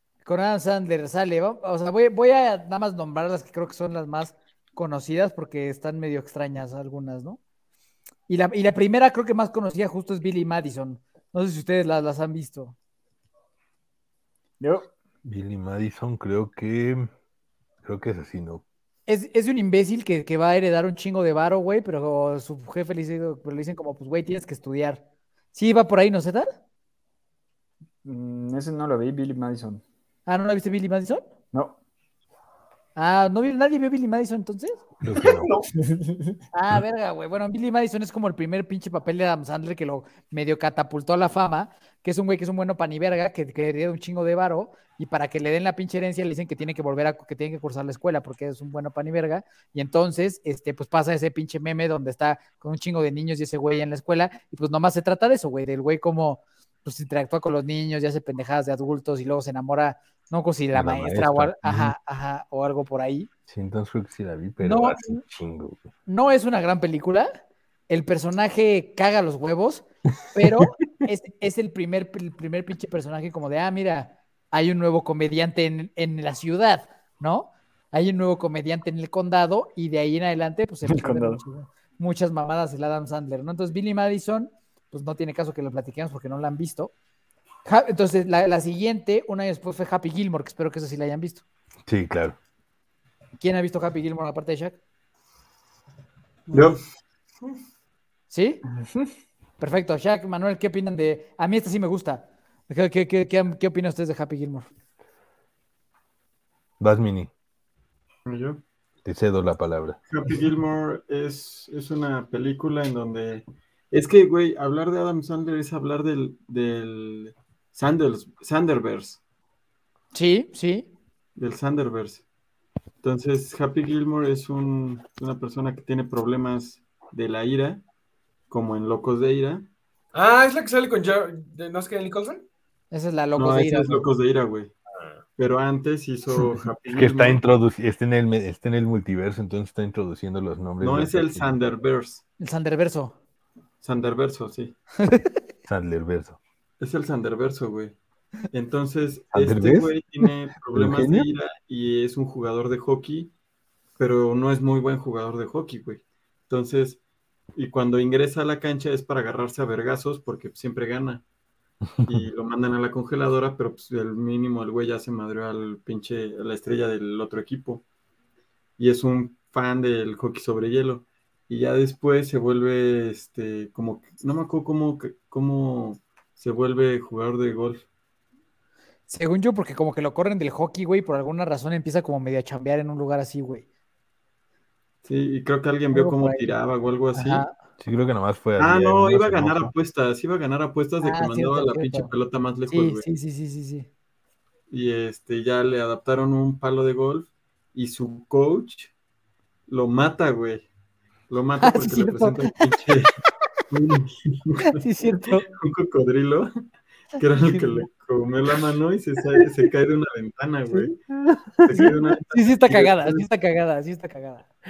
Con Adam Sandler sale, va- o sea, voy, voy a nada más nombrar las que creo que son las más conocidas porque están medio extrañas algunas, ¿no? Y la, y la primera creo que más conocida justo es Billy Madison. No sé si ustedes las, las han visto. Yo, Billy Madison, creo que. Creo que es así, ¿no? Es, es un imbécil que, que va a heredar un chingo de varo, güey, pero su jefe le, dice, pero le dicen como, pues, güey, tienes que estudiar. Sí, va por ahí, ¿no, Zeta? mm, ese no lo vi, Billy Madison. Ah, ¿no la viste Billy Madison? No. Ah, ¿no, vi- ¿nadie vio Billy Madison entonces? Creo que no. Ah, verga, güey. Bueno, Billy Madison es como el primer pinche papel de Adam Sandler que lo medio catapultó a la fama, que es un güey que es un bueno paniverga, que que hereda un chingo de varo, y para que le den la pinche herencia le dicen que tiene que volver a, que tiene que cursar la escuela porque es un bueno paniverga, y entonces, este, pues pasa ese pinche meme donde está con un chingo de niños y ese güey en la escuela, y pues nomás se trata de eso, güey, del güey como, pues interactúa con los niños y hace pendejadas de adultos y luego se enamora, no como si la, De la maestra, o, al- maestra. Ujú. ajá, ajá, o algo por ahí. Sí, entonces creo que sí la vi, pero No. hace un chingo. güey. No es una gran película. El personaje caga los huevos, pero es, es el, primer, el primer pinche personaje como de, ah, mira, hay un nuevo comediante en, en la ciudad, ¿no? Hay un nuevo comediante en el condado y de ahí en adelante, pues se El le prende condado. muchas, muchas mamadas el Adam Sandler, ¿no? Entonces Billy Madison, pues no tiene caso que lo platiquemos porque no la han visto. Ja- Entonces, la, la siguiente, un año después fue Happy Gilmore, que espero que eso sí la hayan visto. Sí, claro. ¿Quién ha visto Happy Gilmore aparte de Shaq? Yo, ¿Sí? Perfecto. Jack, Manuel, ¿qué opinan de.? A mí esta sí me gusta. ¿Qué, qué, qué, qué, qué opinan ustedes de Happy Gilmore? Vas, Mini. yo. Te cedo la palabra. Happy Gilmore es, es una película en donde. Es que, güey, hablar de Adam Sandler es hablar del, del Sanders, Sanderverse. Sí, sí. Del Sanderverse. Entonces, Happy Gilmore es un- una persona que tiene problemas de la ira, como en Locos de Ira. Ah, es la que sale con Jar de- ¿No es que Nicholson? Esa es la locos no, de ese ira. es Locos de Ira, güey. Pero antes hizo Happy Es que está Gilmore. introduciendo, está en el me- está en el multiverso, entonces está introduciendo los nombres. No de es el las- Sanderverse. El Sanderverso. Sanderverso, sí. Sandlerverso. Es el Sanderverso, güey. Entonces, este ¿Sanderverse? güey tiene problemas de genio? ira y es un jugador de hockey, pero no es muy buen jugador de hockey, güey. Entonces, y cuando ingresa a la cancha es para agarrarse a vergazos porque siempre gana. Y lo mandan a la congeladora, pero pues el mínimo el güey ya se madreó al pinche, a la estrella del otro equipo. Y es un fan del hockey sobre hielo. Y ya después se vuelve, este, como, no me acuerdo cómo, cómo se vuelve jugador de golf. Según yo, porque como que lo corren del hockey, güey, por alguna razón empieza como medio a chambear en un lugar así, güey. Sí, y creo que alguien vio Algo cómo por ahí. tiraba o algo así. Ajá. Sí, creo que nomás fue Ah, así, no, algunos iba a ganar enojos. apuestas, iba a ganar apuestas de Ah, que mandaba cierto, la cierto. pinche pelota más lejos, Sí, pues, sí, güey. sí, sí, sí, sí. Y este, ya le adaptaron un palo de golf y su coach lo mata, güey. Lo mata Ah, sí, porque le cierto. presenta un pinche un, Sí, es cierto. un cocodrilo que era el que le comió la mano y se, sa- se cae de una ventana, güey. Se cae de una Sí, sí está Y cagada, después- sí está cagada, sí está cagada.